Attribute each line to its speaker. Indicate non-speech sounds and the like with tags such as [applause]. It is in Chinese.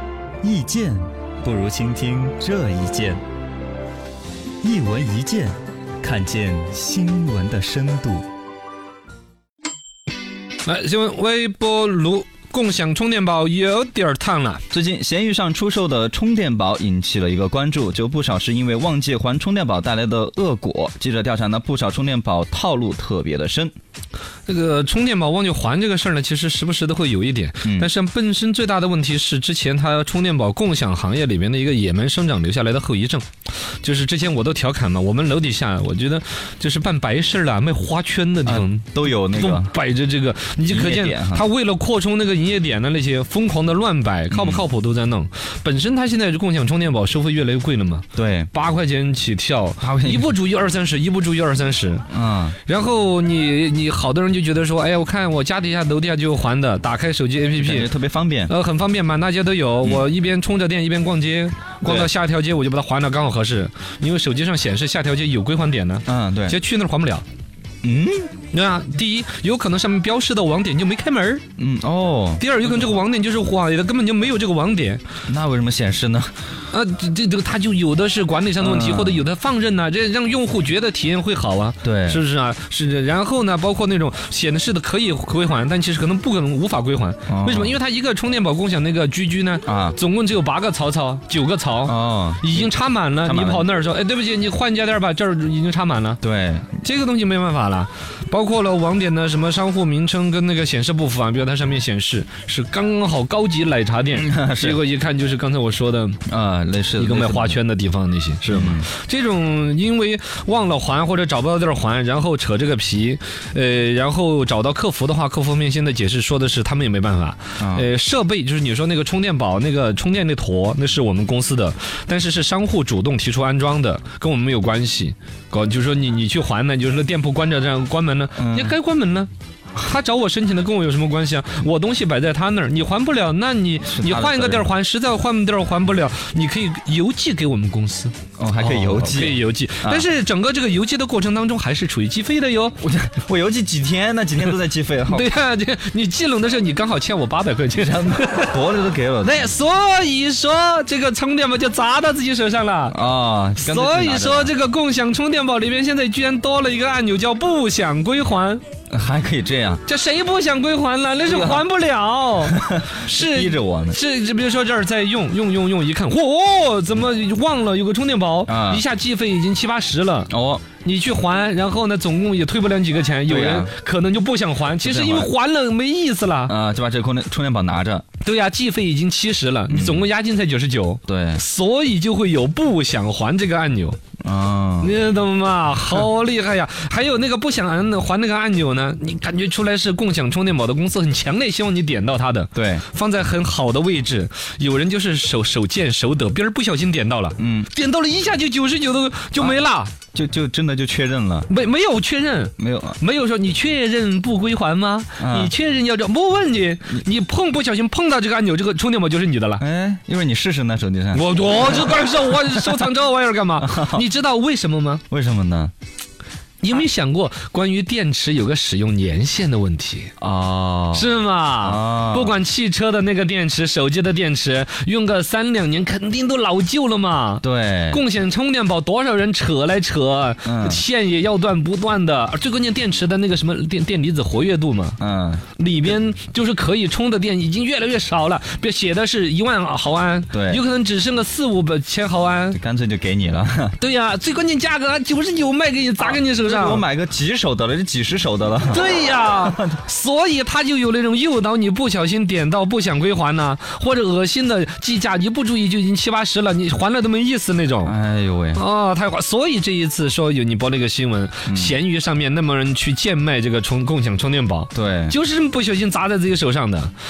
Speaker 1: 意见不如倾听这一见。一闻一见，看见新闻的深度。
Speaker 2: 来，新闻微波炉共享充电宝有点儿烫了。
Speaker 1: 最近，闲鱼上出售的充电宝引起了一个关注，就不少是因为忘记还充电宝带来的恶果。记者调查呢，不少充电宝套路特别的深。
Speaker 2: 这个充电宝忘记还这个事儿呢，其实时不时都会有一点。
Speaker 1: 嗯
Speaker 2: 但是本身最大的问题是，之前它充电宝共享行业里面的一个野蛮生长留下来的后遗症，就是之前我都调侃嘛，我们楼底下我觉得就是办白事儿啦、卖花圈的地方。
Speaker 1: 嗯，都有那
Speaker 2: 都
Speaker 1: 个
Speaker 2: 摆着这个，你就可
Speaker 1: 营业
Speaker 2: 见
Speaker 1: 点哈
Speaker 2: 他为了扩充那个营业点的那些疯狂的乱摆，
Speaker 1: 嗯
Speaker 2: 靠不靠谱都在弄。本身他现在共享充电宝收费越来越贵了嘛，
Speaker 1: 对，
Speaker 2: 八块钱起跳，
Speaker 1: 八块钱
Speaker 2: 一不足一二三十，一不足一二三十。
Speaker 1: 嗯，
Speaker 2: 然后你你好多人就觉得说，哎呀，我看我家底下楼底下就有还的，打开手机
Speaker 1: 嗯感觉
Speaker 2: APP，
Speaker 1: 特别方便。
Speaker 2: 呃，很方便，满大街都有。我一边充着电一边逛街，逛到
Speaker 1: 对
Speaker 2: 下一条街我就把它还了，刚好合适，因为手机上显示下条街有归还点呢，
Speaker 1: 嗯，对
Speaker 2: 结，果去那儿还不了。
Speaker 1: 嗯
Speaker 2: 对啊，第一，有可能上面标示的网点就没开门儿；
Speaker 1: 嗯，哦，
Speaker 2: 第二，有可能这个网点就是网的，根本就没有这个网点。
Speaker 1: 那为什么显示呢？
Speaker 2: 啊，这这这个它就有的是管理上的问题，
Speaker 1: 嗯
Speaker 2: 或者有的放任呐、这让用户觉得体验会好啊。
Speaker 1: 对，
Speaker 2: 是不是啊？是的。然后呢，包括那种显示的可以归还，但其实可能不可能无法归还。
Speaker 1: 哦
Speaker 2: 为什么？因为它一个充电宝共享那个居居呢，
Speaker 1: 啊，
Speaker 2: 总共只有八个槽槽，九个槽。
Speaker 1: 哦，
Speaker 2: 已经插满了，
Speaker 1: 插
Speaker 2: 你
Speaker 1: 满了
Speaker 2: 跑那儿说，哎，对不起，你换家店吧，这儿已经插满了，
Speaker 1: 对，
Speaker 2: 这个东西没办法了。包括了网点的什么商户名称跟那个显示不符啊，比如它上面显示是刚好高级奶茶店，
Speaker 1: [laughs] 是
Speaker 2: 结果一看就是刚才我说的
Speaker 1: 啊，类似
Speaker 2: 一个
Speaker 1: 类
Speaker 2: 卖
Speaker 1: 似
Speaker 2: 花圈的地方那些是吗？这种因为忘了还或者找不到地儿还，然后扯这个皮，呃，然后找到客服的话，客服面现在解释说的是他们也没办法，
Speaker 1: 啊
Speaker 2: 呃，设备就是你说那个充电宝那个充电那坨，那是我们公司的，但是是商户主动提出安装的，跟我们没有关系。搞就是说你你去还呢，就是说店铺关着这样关门呢，
Speaker 1: 嗯
Speaker 2: 你该关门呢。他找我申请的跟我有什么关系啊？我东西摆在他那儿，你还不了，那你
Speaker 1: 是
Speaker 2: 你
Speaker 1: 他的
Speaker 2: 换一个
Speaker 1: 责
Speaker 2: 地儿
Speaker 1: 任
Speaker 2: 还，实在换地儿还不了，你可以邮寄给我们公司，
Speaker 1: 哦，还可以邮
Speaker 2: 可以
Speaker 1: 寄。啊
Speaker 2: 邮寄。但是整个这个邮寄的过程当中，还是处于计费的哟。
Speaker 1: 我我邮寄几天，那几天都在啊计费，好
Speaker 2: [laughs] 对呀、这你寄拢的时候，你刚好欠我八百块
Speaker 1: [laughs]
Speaker 2: 钱。
Speaker 1: 多的都给我
Speaker 2: 那所以说，这个充电宝就砸到自己手上了。
Speaker 1: 啊。刚才就
Speaker 2: 所以
Speaker 1: 拿着
Speaker 2: 说，这个共享充电宝里面现在居然多了一个按钮，叫不想归还。
Speaker 1: 还可以这样，
Speaker 2: 这谁不想归还了？那是还
Speaker 1: [laughs]
Speaker 2: 不了，是
Speaker 1: 啊逼着我呢
Speaker 2: 是，这比如说这儿在用用用用，一看，嚯、怎么忘了有个充电宝？
Speaker 1: 啊
Speaker 2: 一下计费已经七八十了，
Speaker 1: 哦，
Speaker 2: 你去还，然后呢，总共也退不了几个钱。有
Speaker 1: 对呀
Speaker 2: 人可能就不想还，其实因为还了没意思了。
Speaker 1: 啊，就把这个充电充电宝拿着，
Speaker 2: 对呀、计费已经七十了，
Speaker 1: 嗯
Speaker 2: 你总共押金才九十九。
Speaker 1: 对，
Speaker 2: 所以就会有不想还这个按钮，
Speaker 1: 啊，
Speaker 2: 你懂吗？好厉害呀！还有那个不想按还那个按钮呢，你感觉出来是共享充电宝的公司很强烈希望你点到它的，
Speaker 1: 对，
Speaker 2: 放在很好的位置。有人就是手手贱手抖，别人不小心点到了，
Speaker 1: 嗯，
Speaker 2: 点到了一下就九十九都就没了，
Speaker 1: 就就真的就确认了，
Speaker 2: 没没有确认。
Speaker 1: 没有啊
Speaker 2: 没有说你确认不归还吗？
Speaker 1: 啊
Speaker 2: 你确认要这？不问你，你碰不小心碰到这个按钮，这个充电宝就是你的
Speaker 1: [laughs]
Speaker 2: 了。
Speaker 1: 哎，一会儿你试试呢，手机上，
Speaker 2: 我我这怪兽，我收藏这玩意儿干嘛？你知道为什么吗？
Speaker 1: 为什么呢？
Speaker 2: 你有没有想过关于电池有个使用年限的问题？
Speaker 1: 哦，
Speaker 2: 是吗
Speaker 1: 啊？
Speaker 2: 不管汽车的那个电池、手机的电池，用个三两年肯定都老旧了嘛。
Speaker 1: 对，
Speaker 2: 共享充电宝多少人扯来扯，
Speaker 1: 嗯
Speaker 2: 线也要断不断的。而最关键，电池的那个什么电电离子活跃度嘛，
Speaker 1: 嗯，
Speaker 2: 里边就是可以充的电已经越来越少了。别写的是一万毫安，
Speaker 1: 对
Speaker 2: 有可能只剩个四五百千毫安
Speaker 1: 就。干脆就给你了。
Speaker 2: 对呀、最关键价格啊九十九卖给你，砸给你手上。
Speaker 1: 我买个几手的了，这几十手的了。
Speaker 2: [laughs] 对呀，所以他就有那种诱导你不小心点到不想归还呐、或者恶心的计价，一不注意就已经七八十了，你还了都没意思那种。
Speaker 1: 哎呦喂，
Speaker 2: 哦，太划！所以这一次说有你播那个新闻，闲鱼上面那么人去贱卖这个充共享充电宝，
Speaker 1: 对，
Speaker 2: 就是这么不小心砸在自己手上的。